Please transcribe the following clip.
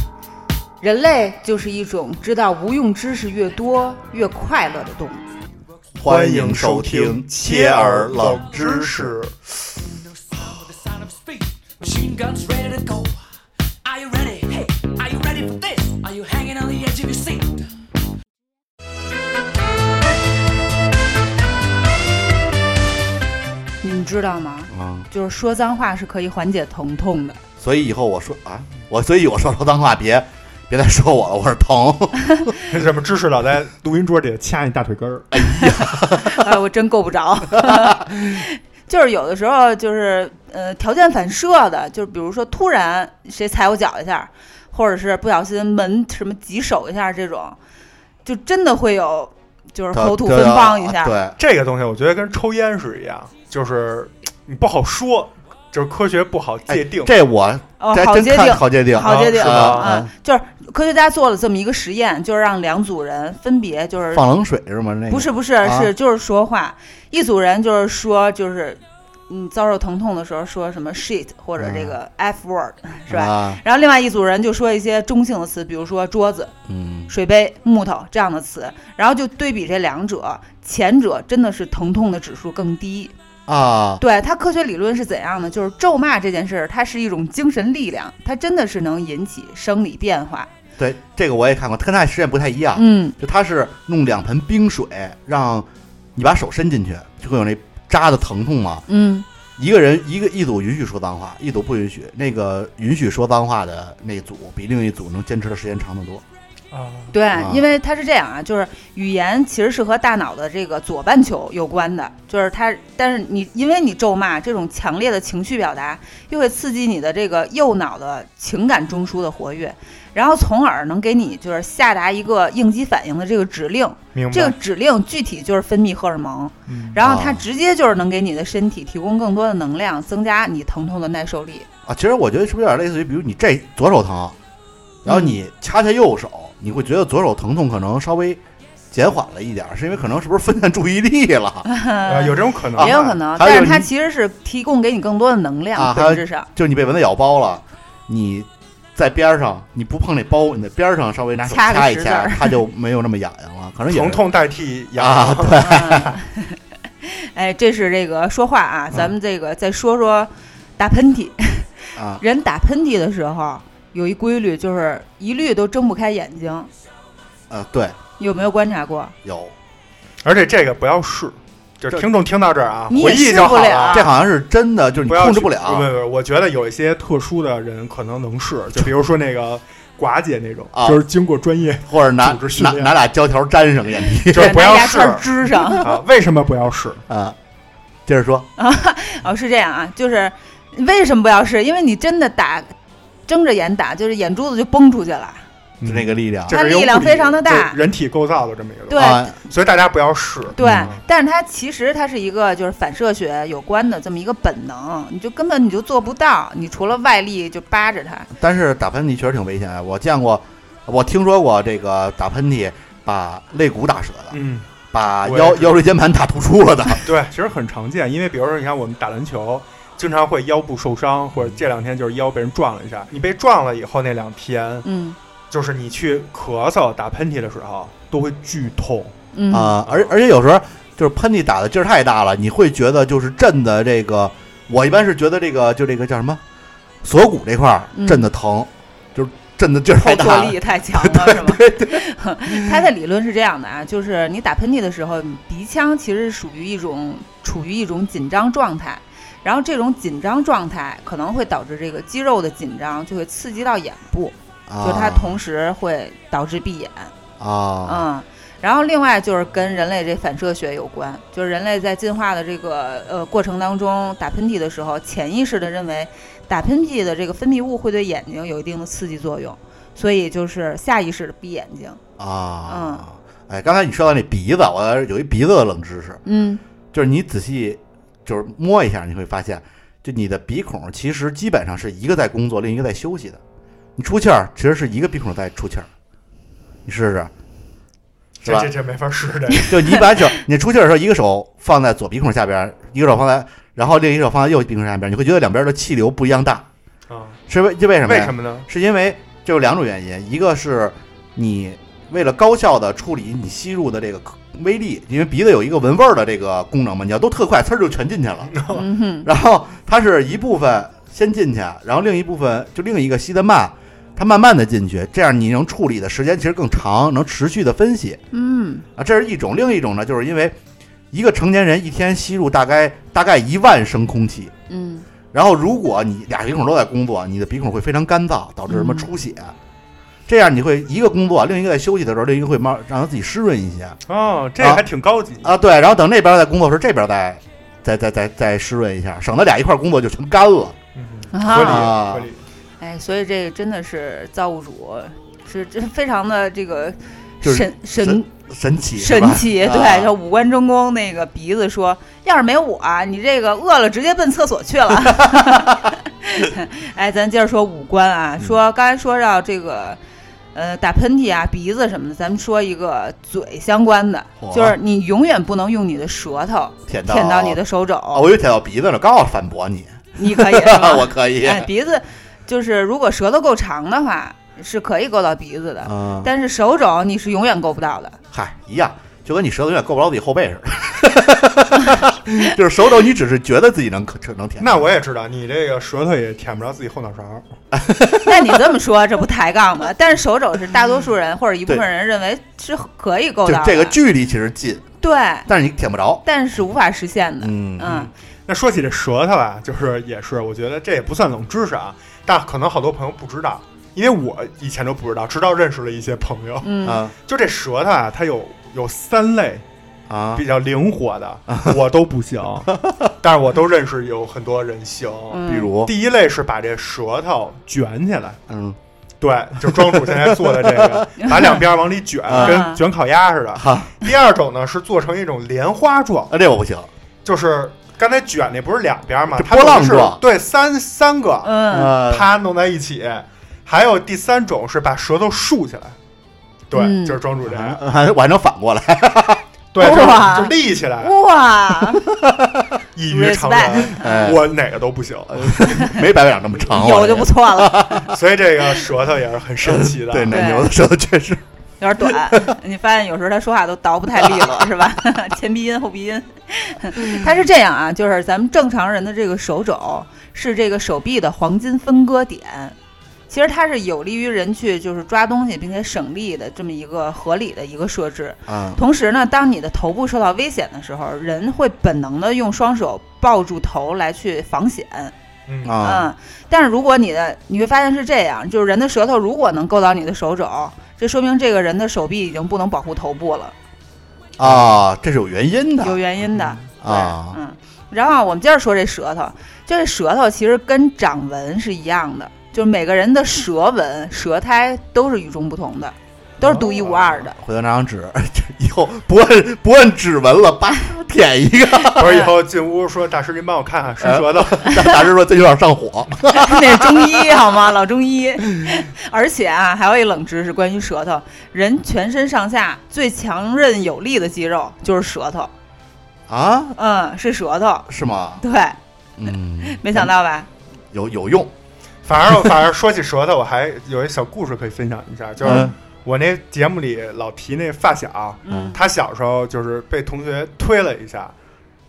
人类就是一种知道无用知识越多越快乐的动物。欢迎收听切耳冷知识。 with the sound of speed. Machine guns ready to go. Are you ready? Hey, are you ready for this? Are you hanging on the edge of your seat? 你们知道吗？啊，就是说脏话是可以缓解疼痛的。 所以以后我说啊，我所以我说说脏话，别别再说我了，我是 疼。 什么知识老在录音桌底下掐你大腿根儿？哎，我真够不着。 就是有的时候就是呃条件反射的，就是比如说突然谁踩我脚一下，或者是不小心门什么挤手一下这种，就真的会有就是口吐芬芳一下。啊对，这个东西我觉得跟抽烟是一样，就是你不好说，就是科学不好界定。这我哦，这好真界定看，好界定，好界定是吧？嗯，就是科学家做了这么一个实验，就是让两组人分别就是放冷水是吗？那个不是不是、啊是就是说话，一组人就是说就是你遭受疼痛的时候说什么 shit 或者这个嗯 f word 是吧？吧？然后另外一组人就说一些中性的词，比如说桌子、嗯，水杯、木头这样的词，然后就对比这两者，前者真的是疼痛的指数更低。啊，对它科学理论是怎样的？就是咒骂这件事儿，它是一种精神力量，它真的是能引起生理变化。对，这个我也看过，它跟那实验不太一样，嗯，就它是弄两盆冰水，让你把手伸进去，就会有那扎的疼痛嘛。嗯，一个人一个一组允许说脏话，一组不允许。那个允许说脏话的那组比另一组能坚持的时间长得多。啊，对，啊因为它是这样啊，就是语言其实是和大脑的这个左半球有关的，就是它，但是你因为你咒骂这种强烈的情绪表达，又会刺激你的这个右脑的情感中枢的活跃，然后从而能给你就是下达一个应激反应的这个指令，明白。这个指令具体就是分泌荷尔蒙，嗯然后它哦直接就是能给你的身体提供更多的能量，增加你疼痛的耐受力。啊，其实我觉得是不是有点类似于，比如你这左手疼，然后你掐掐右手，你会觉得左手疼痛可能稍微减缓了一点儿，是因为可能是不是分散注意力了啊，有这种可能，呃也有可能，还有但是它你其实是提供给你更多的能量，啊还有本质上。就是你被蚊子咬包了，你在边儿上你不碰那包，你在边儿上稍微拿手掐个掐一十字下儿，它就没有那么痒痒了，可能也疼是痛代替啊牙。，对， 哎，这是这个说话啊，咱们这个再说说打喷嚏。啊，人打喷嚏的时候有一规律，就是一律都睁不开眼睛，呃，对，有没有观察过？有，而且这个不要试，就是这听众听到这儿啊，你也回忆就好试不了这好像是真的，就是你不要控制去不不了不不，我觉得有一些特殊的人可能能试，就比如说那个寡姐那种，啊就是经过专业，或者拿组织训拿练拿俩胶条粘上眼 皮 就是不拿要牙试签儿支上。 啊。为什么不要试？啊，接着说，哦，是这样啊，就是为什么不要试？因为你真的打，睁着眼打，就是眼珠子就崩出去了。嗯就那个力量这它是一个力量物理非常地大就人体构造的这么一个东对啊，西，所以大家不要试。对，嗯但是它其实它是一个就是反射学有关的这么一个本能，你就根本你就做不到，你除了外力就扒着它。但是打喷嚏确实挺危险的，我见过，我听说过这个打喷嚏把肋骨打折的，嗯，把我也腰知腰椎间盘打突出了的。对，其实很常见，因为比如说你看我们打篮球，经常会腰部受伤，或者这两天就是腰被人撞了一下。你被撞了以后那两天，嗯就是你去咳嗽、打喷嚏的时候都会剧痛。嗯啊、而而且有时候就是喷嚏打的劲儿太大了，你会觉得就是震的这个，我一般是觉得这个就这个叫什么锁骨这块儿嗯震的疼，就是震的劲儿太后大坐了。力 太强了，是吗？ 他的理论是这样的啊，就是你打喷嚏的时候，你鼻腔其实属于一种处于一种紧张状态，然后这种紧张状态可能会导致这个肌肉的紧张，就会刺激到眼部，啊、就它同时会导致闭眼，啊，嗯。然后另外就是跟人类这反射学有关，就是人类在进化的这个呃过程当中，打喷嚏的时候，潜意识的认为打喷嚏的这个分泌物会对眼睛有一定的刺激作用，所以就是下意识的闭眼睛。嗯啊，哎，刚才你说到那鼻子，我有一鼻子的冷知识，嗯，就是你仔细就是摸一下，你会发现，就就你的鼻孔其实基本上是一个在工作，另一个在休息嗯的。你出气儿其实是一个鼻孔在出气儿，你试试，是这吧这？这没法试 的。就你把手，你出气儿的时候，一个手放在左鼻孔下边儿，一个手放在，然后另一个手放在右鼻孔下边儿，你会觉得两边的气流不一样大，啊，是为这为什么为呀？什么呢？是因为这有两种原因，一个是你为了高效的处理你吸入的这个微粒，因为鼻子有一个闻味儿的这个功能嘛，你要都特快，呲儿就全进去了。嗯哼，然后它是一部分先进去，然后另一部分就另一个吸的慢，它慢慢的进去，这样你能处理的时间其实更长，能持续的分析嗯，啊，这是一种。另一种呢，就是因为一个成年人一天吸入大概大概一万升空气，嗯，然后如果你俩鼻孔都在工作，你的鼻孔会非常干燥，导致什么嗯出血。这样你会一个工作，另一个在休息的时候，另一个会慢让它自己湿润一些哦，这个还挺高级。啊。对，然后等那边在工作的时候，这边再再再再再湿润一下，省得俩一块工作就全干了。嗯合理啊，啊合理。哎，所以这真的是造物主是这非常的这个就是神神神神奇，是神吧奇，啊对，就五官争功那个鼻子说，要是没我，啊你这个饿了直接奔厕所去了。 哎，咱接着说五官啊，嗯说刚才说到这个。呃，打喷嚏啊，鼻子什么的，咱们说一个嘴相关的，嚯就是你永远不能用你的舌头舔到舔到你的手肘，啊，我又舔到鼻子了，刚好反驳你，你可以，是吧 我可以。哎，鼻子就是如果舌头够长的话，是可以够到鼻子的，嗯，但是手肘你是永远够不到的。嗨，一样，就跟你舌头有点够不着自己后背似的， 就是手肘你只是觉得自己能能舔，那我也知道，你这个舌头也舔不着自己后脑勺。 那你这么说，这不抬杠 吗？但是手肘是大多数人或者一部分人认为是可以够就到的，这个距离其实近，对，但是你舔不着。但是无法实现的。嗯嗯那说起这舌头啊，就是也是，我觉得这也不算冷知识啊，但可能好多朋友不知道，因为我以前都不知道，直到认识了一些朋友，嗯啊就这舌头啊，它有有三类啊比较灵活的，我都不行，但是我都认识有很多人行。嗯，比如，第一类是把这舌头卷起来，嗯，对，就庄主现在做的这个，把两边往里卷，啊跟卷烤鸭似的。哈，第二种呢是做成一种莲花状，啊，这我不行，就是刚才卷那不是两边嘛，这它波浪等于是状对，三三个，嗯，呃，啪弄在一起。还有第三种是把舌头竖起来，对，嗯就是庄主这样，啊还我还能反过来，对，就是哇就立起来， 哇，异于常人。哎，我哪个都不行，没白白长那么长，我有这就不错了，所以这个舌头也是很神奇的。 对，对奶牛的舌头确实，有点 短。你发现有时候他说话都倒不太利 落，是吧？前鼻音后鼻音，他是这样啊，就是咱们正常人的这个手肘是这个手臂的黄金分割点。其实它是有利于人去就是抓东西并且省力的这么一个合理的一个设置，嗯同时呢，当你的头部受到危险的时候，人会本能的用双手抱住头来去防险。嗯，啊，嗯，但是如果你的你会发现是这样，就是人的舌头如果能够到你的手肘，这说明这个人的手臂已经不能保护头部了，啊，这是有原因嗯有的原因的。对啊，嗯。然后我们接着说这舌头，就这舌头其实跟掌纹是一样的，就是每个人的舌纹、舌苔都是与众不同的，都是独一无二的。回头拿张纸，以后不按不按指纹了， 叭舔一个，不是以后进屋说大师您帮我看看哎伸舌头，大师说这有点上火， 那是中医好吗？老中医。而且啊，还有一冷知识关于舌头，人全身上下最强韧有力的肌肉就是舌头，啊，嗯，是舌头。是吗？对，嗯，没想到吧？ 有有用，反正反正说起舌头，我还有一小故事可以分享一下，就是嗯我那节目里老提那发小，嗯他小时候就是被同学推了一下，